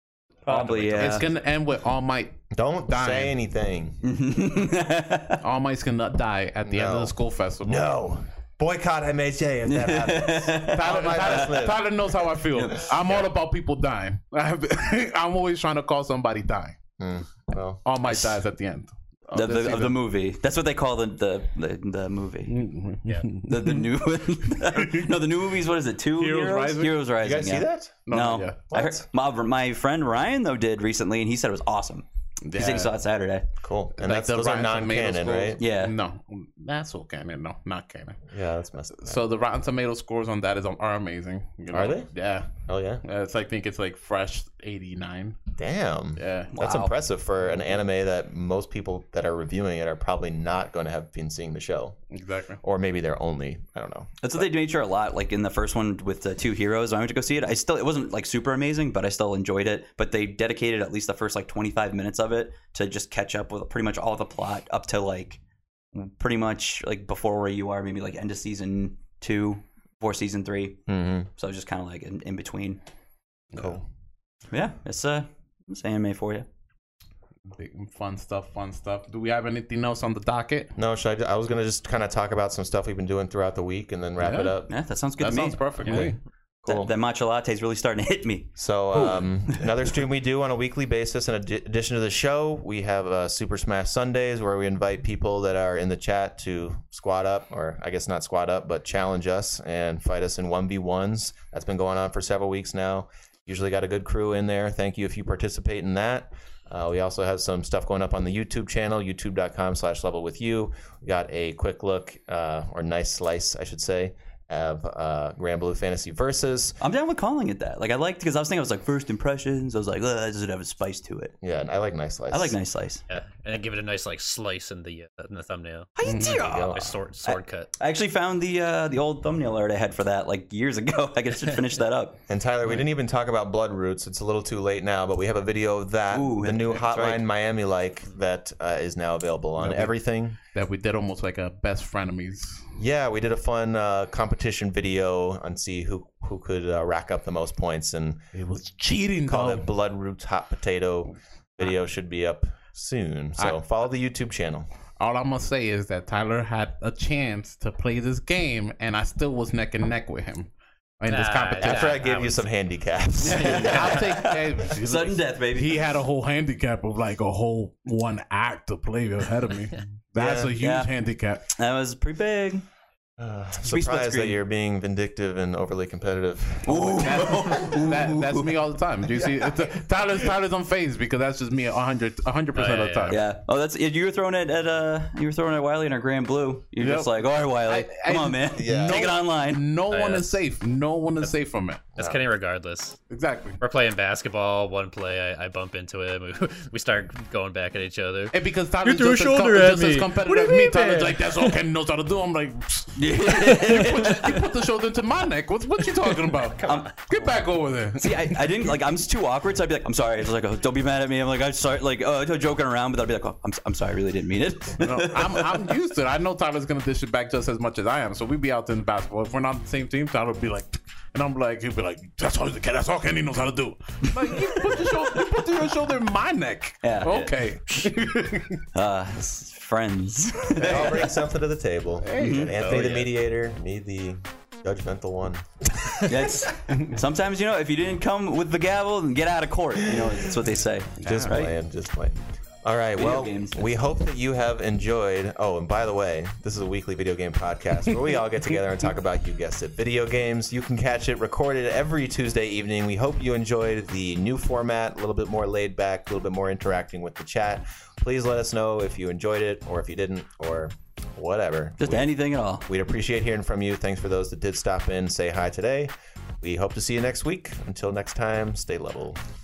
Probably, It's yeah. gonna end with All Might. Don't Dying. Mm-hmm. say anything. All Might's gonna die at the end No. of the school festival. No. Boycott MHA if that happens. Tyler, All Might has Tyler, lived. Tyler knows how I feel. I'm all about people dying. I have, I'm always trying to call somebody dying. Mm, well, All Might dies at the end. Of The, this the, of the season. movie. That's what they call the the, the, the movie. The, the new no, the new movie's what is it? Two Heroes Heroes, Rising? Heroes you Rising. guys yeah. see that? No, yeah. I heard, my my friend Ryan though did recently, and he said it was awesome. He said Yeah. he saw it Saturday. Cool. And Like that's the those are Rotten Tomatoes non-canon, scores. right? Yeah. No, that's all canon. No, not canon. Yeah, that's messed up. So the Rotten Tomato scores on that is are amazing. you know? Are they? Yeah, Oh yeah. Uh, it's like, I think it's like fresh eighty nine. Damn. Yeah, That's Wow. impressive for an anime that most people that are reviewing it are probably not going to have been seeing the show, exactly. or maybe they're only. I don't know. That's what they made sure a lot. Like in the first one with the two heroes, when I went to go see it. I still it wasn't like super amazing, but I still enjoyed it. But they dedicated at least the first like 25 minutes of it to just catch up with pretty much all the plot up to like pretty much like before where you are, maybe like end of season two, before season three. Mm-hmm. So it's just kind of like in, in between. Cool. Yeah, it's uh, it's anime for you. Big, fun stuff. Fun stuff. Do we have anything else on the docket? No, should I? I was going to just kind of talk about some stuff we've been doing throughout the week and then wrap it Yeah. up. Yeah, that sounds good that to sounds me. perfect. Yeah. Lee. Cool. That, that matcha latte is really starting to hit me. So um, another stream we do on a weekly basis. In addi- addition to the show, we have uh, Super Smash Sundays where we invite people that are in the chat to squad up, or I guess not squad up, but challenge us and fight us in one v ones. That's been going on for several weeks now. Usually got a good crew in there. Thank you if you participate in that. Uh, we also have some stuff going up on the YouTube channel, youtube.com slash level with you. We got a quick look, uh, or nice slice, I should say, of uh, Grand Blue Fantasy Versus. I'm down with calling it that. Like I liked because I was thinking I was like first impressions. I was like, "Ugh, does it have a spice to it? Yeah, and I like nice slice. I like nice slice. Yeah, and then give it a nice like slice in the uh, in the thumbnail. go. A sword sword cut. Mm-hmm. I actually found the uh, the old thumbnail art I had for that like years ago. I guess I should finish that up. And Tyler, we didn't even talk about Blood Roots. It's a little too late now, but we have a video of that, Ooh, the new Hotline that's right. Miami like that uh, is now available on Yeah, we- everything. That we did almost like a best frenemies. Yeah, we did a fun uh, competition video on see who who could uh, rack up the most points and It was cheating. call though. it Blood Roots Hot Potato. Ah. Video should be up soon. So follow the YouTube channel. All I'm gonna say is that Tyler had a chance to play this game, and I still was neck and neck with him in this Nah, competition. After I gave I you was- some handicaps. I'll take hey, Sudden death, baby. He had a whole handicap of like a whole one act to play ahead of me. That's a huge Yeah. handicap. That was pretty big. Uh, we split surprised that screen? you're being vindictive and overly competitive. That, that's me all the time. Do you see? It's a, Tyler's Tyler's on phase because that's just me 100 100 percent of the Oh, yeah, time. Yeah. Oh, that's you were throwing it at uh you were throwing it at Wiley in our Grand Blue. You're Yep. just like, all right, Wiley, I- I- come on, man, Yeah. take it online. No Oh, one yeah. is safe. No one is safe from it. That's Kenny regardless. Exactly. We're playing basketball. One play, I, I bump into him. We, we start going back at each other. And because Tyler's threw a just, as, com- shoulder at just as me. competitive What do you as me, mean, Tyler's man? like, that's all Ken knows how to do. I'm like, you put the shoulder into my neck. What, what you talking about? Get back over there. See, I, I didn't like. I'm just too awkward, so I'd be like, "I'm sorry." It's like, oh, "Don't be mad at me." I'm like, "I'm sorry," like, "Oh, joking around," but I'd be like, oh, I'm, "I'm sorry, I really didn't mean it." No, I'm, I'm used to it. I know Tyler's gonna dish it back just as much as I am. So we be out there in basketball. If we're not on the same team, Tyler will be like, and I'm like, he'll be like, that's all, that's all Kenny knows how to do. Like you put the shoulder, you put your shoulder in my neck. Yeah. Okay. uh, s- friends. They all bring something to the table. Got Anthony Oh, the yeah. mediator, me the judgmental one. That's sometimes you know if you didn't come with the gavel, then get out of court. You know that's what they say. Just right. playing, just playing. All right, Video well, games. we hope that you have enjoyed. Oh, and by the way, this is a weekly video game podcast where we all get together and talk about, you guessed it, video games. You can catch it recorded every Tuesday evening. We hope you enjoyed the new format, a little bit more laid back, a little bit more interacting with the chat. Please let us know if you enjoyed it or if you didn't or whatever. Just anything at all. We'd appreciate hearing from you. Thanks for those that did stop in, say hi today. We hope to see you next week. Until next time, stay level.